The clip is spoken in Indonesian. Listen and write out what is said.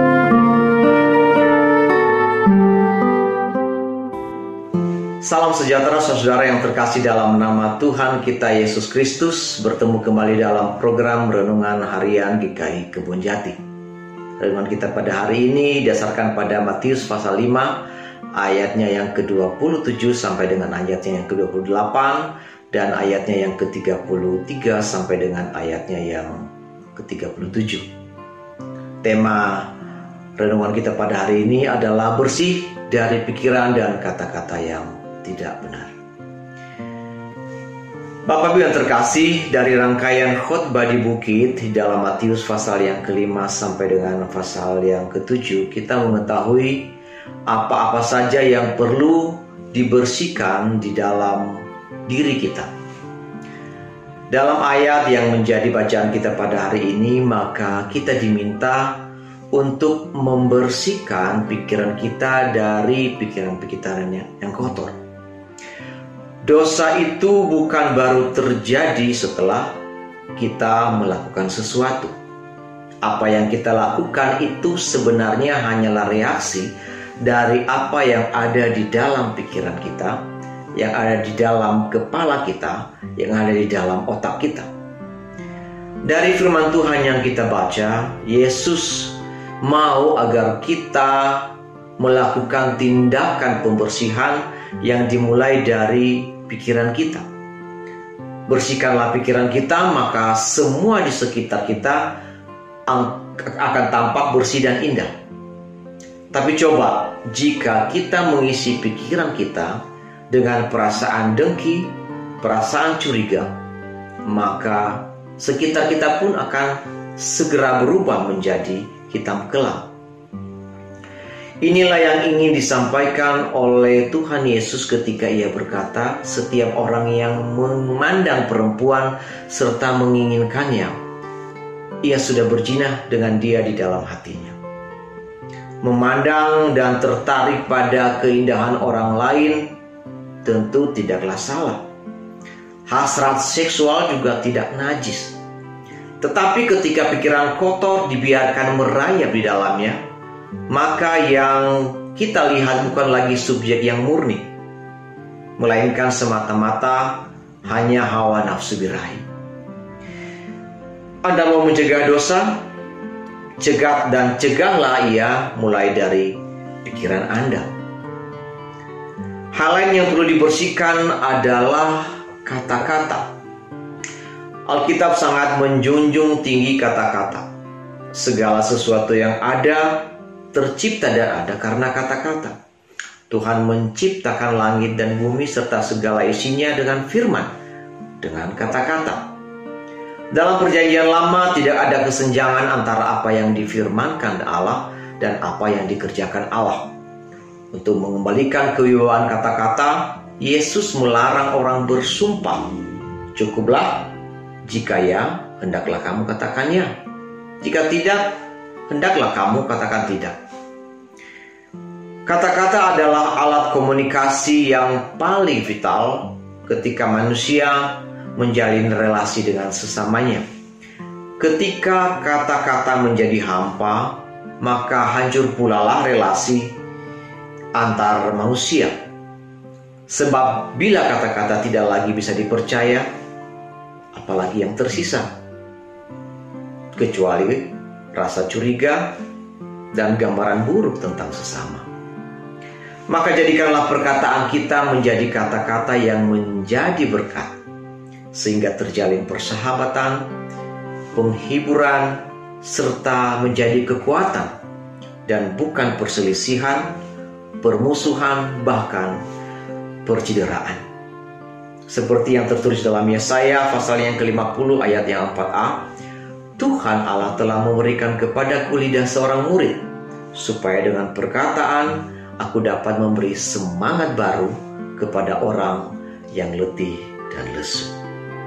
Salam sejahtera saudara yang terkasih dalam nama Tuhan kita Yesus Kristus. Bertemu kembali dalam program Renungan Harian GKI Kebun Jati. Renungan kita pada hari ini didasarkan pada Matius pasal 5 Ayatnya yang ke-27 sampai dengan ayatnya yang ke-28 Dan ayatnya yang ke-33 sampai dengan ayatnya yang ke-37 Tema renungan kita pada hari ini adalah bersih dari pikiran dan kata-kata yang tidak benar. Bapak Ibu yang terkasih dari rangkaian khotbah di bukit di dalam Matius pasal yang kelima sampai dengan pasal yang ketujuh kita mengetahui apa-apa saja yang perlu dibersihkan di dalam diri kita. Dalam ayat yang menjadi bacaan kita pada hari ini maka kita diminta untuk membersihkan pikiran kita dari pikiran-pikiran yang kotor. Dosa itu bukan baru terjadi setelah kita melakukan sesuatu. Apa yang kita lakukan itu sebenarnya hanyalah reaksi dari apa yang ada di dalam pikiran kita, yang ada di dalam kepala kita, yang ada di dalam otak kita. Dari firman Tuhan yang kita baca, Yesus mau agar kita melakukan tindakan pembersihan yang dimulai dari pikiran kita. Bersihkanlah pikiran kita, maka semua di sekitar kita akan tampak bersih dan indah. Tapi coba jika kita mengisi pikiran kita dengan perasaan dengki, perasaan curiga, maka sekitar kita pun akan segera berubah menjadi hitam kelam. Inilah yang ingin disampaikan oleh Tuhan Yesus ketika ia berkata, setiap orang yang memandang perempuan serta menginginkannya, ia sudah berjinah dengan dia di dalam hatinya. Memandang dan tertarik pada keindahan orang lain tentu tidaklah salah. Hasrat seksual juga tidak najis. Tetapi ketika pikiran kotor dibiarkan merayap di dalamnya, maka yang kita lihat bukan lagi subjek yang murni, melainkan semata-mata hanya hawa nafsu birahi. Anda mau mencegah dosa? Cegat dan cegahlah ia mulai dari pikiran Anda. Hal lain yang perlu dibersihkan adalah kata-kata. Alkitab sangat menjunjung tinggi kata-kata. Segala sesuatu yang ada tercipta dan ada karena kata-kata. Tuhan menciptakan langit dan bumi serta segala isinya dengan firman, dengan kata-kata. Dalam perjanjian lama tidak ada kesenjangan antara apa yang difirmankan Allah dan apa yang dikerjakan Allah. Untuk mengembalikan kewibawaan kata-kata, Yesus melarang orang bersumpah. Cukuplah jika ya, hendaklah kamu katakannya. Jika tidak, hendaklah kamu katakan tidak. Kata-kata adalah alat komunikasi yang paling vital ketika manusia menjalin relasi dengan sesamanya. Ketika kata-kata menjadi hampa, maka hancur pula lah relasi antar manusia. Sebab bila kata-kata tidak lagi bisa dipercaya, apalagi yang tersisa. Kecuali rasa curiga dan gambaran buruk tentang sesama. Maka jadikanlah perkataan kita menjadi kata-kata yang menjadi berkat, sehingga terjalin persahabatan, penghiburan, serta menjadi kekuatan, dan bukan perselisihan, permusuhan, bahkan percideraan. Seperti yang tertulis dalam Yesaya pasal yang ke-50 ayat yang 4a, Tuhan Allah telah memberikan kepadaku lidah seorang murid, supaya dengan perkataan aku dapat memberi semangat baru kepada orang yang letih dan lesu.